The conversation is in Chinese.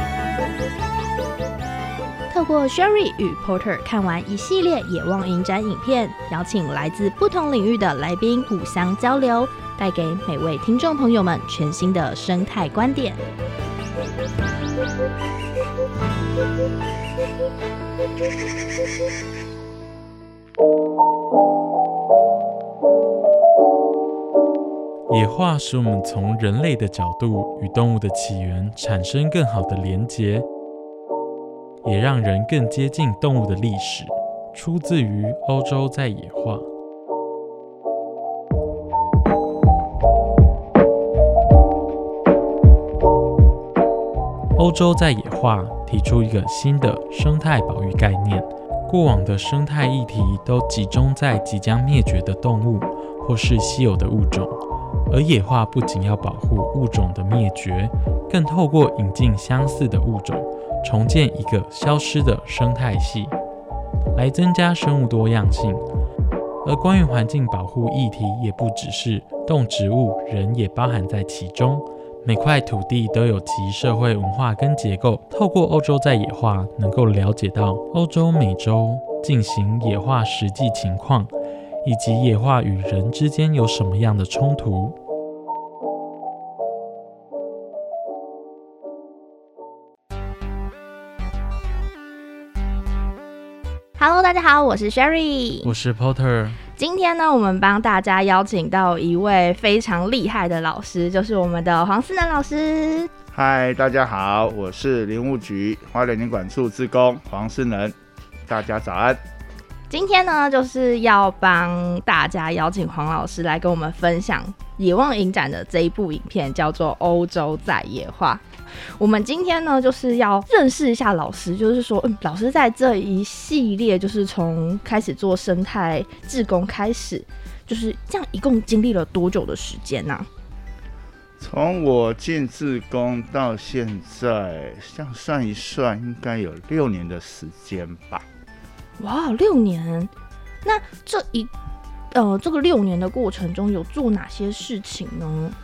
透过 Sherry 与 Porter 看完一系列野望影展影片，邀请来自不同领域的来宾互相交流，带给每位听众朋友们全新的生态观点。野化使我们从人类的角度与动物的起源产生更好的连结，也让人更接近动物的历史。出自于欧洲在野化。欧洲在野化提出一个新的生态保育概念。过往的生态议题都集中在即将灭绝的动物或是稀有的物种，而野化不仅要保护物种的灭绝，更透过引进相似的物种，重建一个消失的生态系，来增加生物多样性。而关于环境保护议题，也不只是动植物，人也包含在其中。每块土地都有其社会文化跟结构。透过欧洲在野化，能够了解到欧洲、美洲进行野化实际情况，以及野化与人之间有什么样的冲突。Hello，大家好，我是 Sherry，我是 Porter。今天呢，我们帮大家邀请到一位非常厉害的老师，就是我们的黄思南老师。嗨，大家好，我是林务局花莲林管处职工黄思能，大家早安。今天呢，就是要帮大家邀请黄老师来跟我们分享野望影展的这一部影片，叫做《欧洲在野化》。我们今天呢，就是要认识一下老师，就是说，嗯，老师在这一系列，就是从开始做生态志工开始，就是这样，一共经历了多久的时间呢？从我进志工到现在，像算一算，应该有六年的时间吧。哇，六年！那这一呃，这个六年的过程中，有做哪些事情呢？